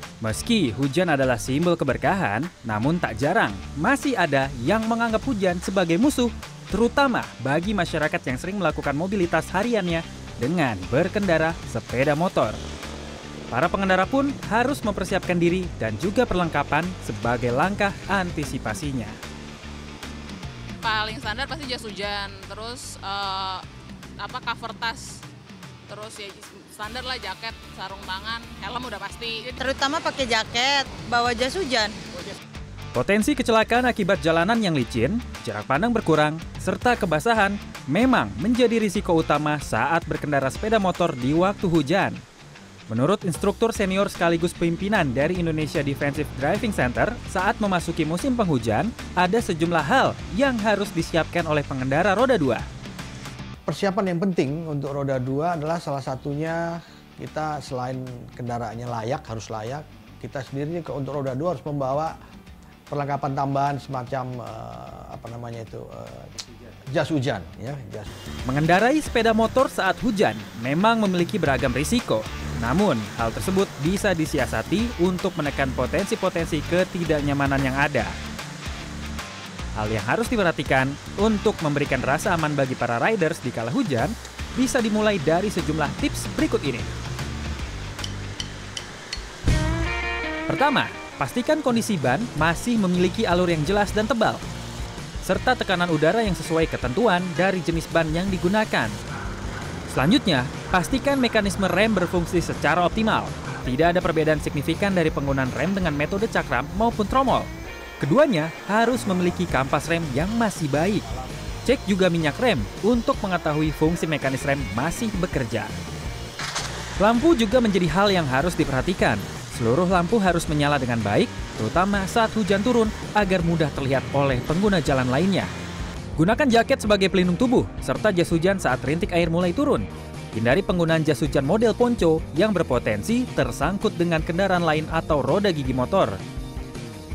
Meski hujan adalah simbol keberkahan, namun tak jarang masih ada yang menganggap hujan sebagai musuh, terutama bagi masyarakat yang sering melakukan mobilitas hariannya dengan berkendara sepeda motor. Para pengendara pun harus mempersiapkan diri dan juga perlengkapan sebagai langkah antisipasinya. Paling standar pasti jas hujan, terus uh, apa cover tas. Terus ya standar lah jaket sarung tangan helm udah pasti. Terutama pakai jaket bawa jas hujan. Potensi kecelakaan akibat jalanan yang licin, jarak pandang berkurang, serta kebasahan memang menjadi risiko utama saat berkendara sepeda motor di waktu hujan. Menurut instruktur senior sekaligus pimpinan dari Indonesia Defensive Driving Center, saat memasuki musim penghujan, ada sejumlah hal yang harus disiapkan oleh pengendara roda 2 persiapan yang penting untuk roda dua adalah salah satunya kita selain kendaraannya layak harus layak kita sendiri untuk roda dua harus membawa perlengkapan tambahan semacam uh, apa namanya itu uh, jas hujan ya jas. Mengendarai sepeda motor saat hujan memang memiliki beragam risiko. Namun, hal tersebut bisa disiasati untuk menekan potensi-potensi ketidaknyamanan yang ada. Hal yang harus diperhatikan untuk memberikan rasa aman bagi para riders di kala hujan bisa dimulai dari sejumlah tips berikut ini. Pertama, pastikan kondisi ban masih memiliki alur yang jelas dan tebal, serta tekanan udara yang sesuai ketentuan dari jenis ban yang digunakan. Selanjutnya, pastikan mekanisme rem berfungsi secara optimal. Tidak ada perbedaan signifikan dari penggunaan rem dengan metode cakram maupun tromol. Keduanya harus memiliki kampas rem yang masih baik. Cek juga minyak rem untuk mengetahui fungsi mekanis rem masih bekerja. Lampu juga menjadi hal yang harus diperhatikan. Seluruh lampu harus menyala dengan baik, terutama saat hujan turun agar mudah terlihat oleh pengguna jalan lainnya. Gunakan jaket sebagai pelindung tubuh, serta jas hujan saat rintik air mulai turun. Hindari penggunaan jas hujan model ponco yang berpotensi tersangkut dengan kendaraan lain atau roda gigi motor.